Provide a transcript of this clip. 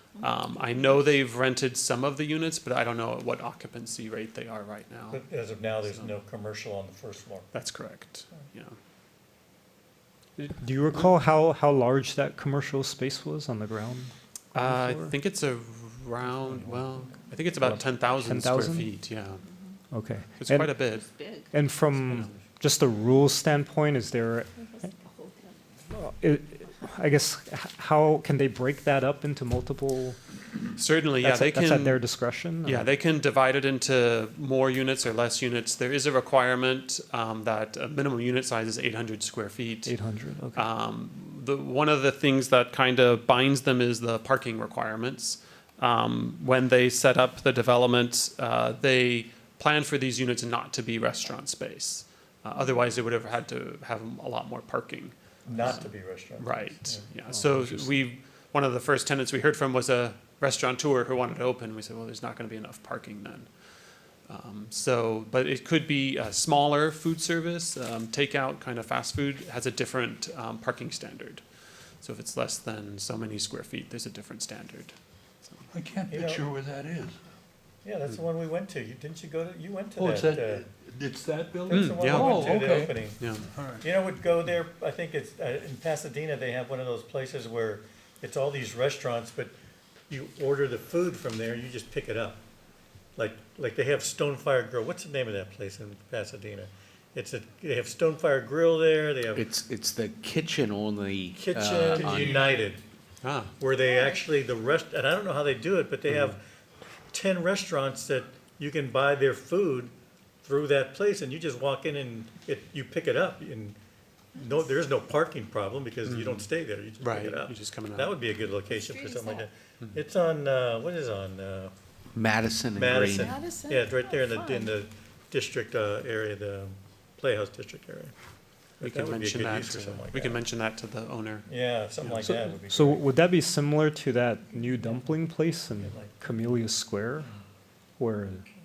Um, I know they've rented some of the units, but I don't know at what occupancy rate they are right now. But As of now, there's no commercial on the first floor. That's correct. Yeah. Do you recall how, how large that commercial space was on the ground? Uh, I Before? think it's around, well, I think it's about 10,000 square 10,000? feet. Yeah. Okay. It's And- Hmm. quite a bit. Big. And from just a rule standpoint, is there, i- I guess, h- how can they break that up into multiple? Certainly, yeah, that's they at- That's at can. their discretion? Yeah, they can divide it into more units or less units. There is a requirement um, that a minimum unit size is 800 square feet. Eight hundred, okay. Um, the, one of the things that kind of binds them is the parking requirements. Um, when they set up the development, uh, they plan for these units not to be restaurant space. Uh, otherwise, they would have had to have a lot more parking. Not to be restaurant. Right, yeah, Oh, so we, one of the first tenants we heard from was a restaurateur who wanted to open, we said, well, there's not gonna be enough parking then. Um, so, but it could be a smaller food service, um, takeout, kind of fast food, has a different, um, parking standard. So if it's less than so many square feet, there's a different standard. I can't You know- picture where that is. Yeah, that's the one we went to. You, didn't you go to, you went to that? Oh, it's uh, that, it's that building? That's the one Hmm, yeah. we went to, the Oh, okay. opening. Yeah, All right. You know, would go there, I think it's, uh, in Pasadena, they have one of those places where it's all these restaurants, but you order the food from there, you just pick it up. Like, like they have Stonefire Grill, what's the name of that place in Pasadena? It's a, they have Stonefire Grill there, they have It's, it's the kitchen only. uh, Kitchen United, ah, where they actually, the rest, and I don't know how they do it, but they have ten restaurants that you can buy their food through that place, and you just walk in and it, you pick it up, and no, there is no parking problem, because you don't stay there, you just pick right, it up. you're just coming That out. would be a good location for street is something like that. It's on, uh, what is on, uh, Madison and Madison? Green. Madison? Yeah, it's right there in the, in Oh, the district, uh, area, the Playhouse District area. We But can would be a mention good that, use for to- something like we can that. mention that to the owner. Yeah, something like that would be. So great. would that be similar to that new dumpling place in Camellia Square? Where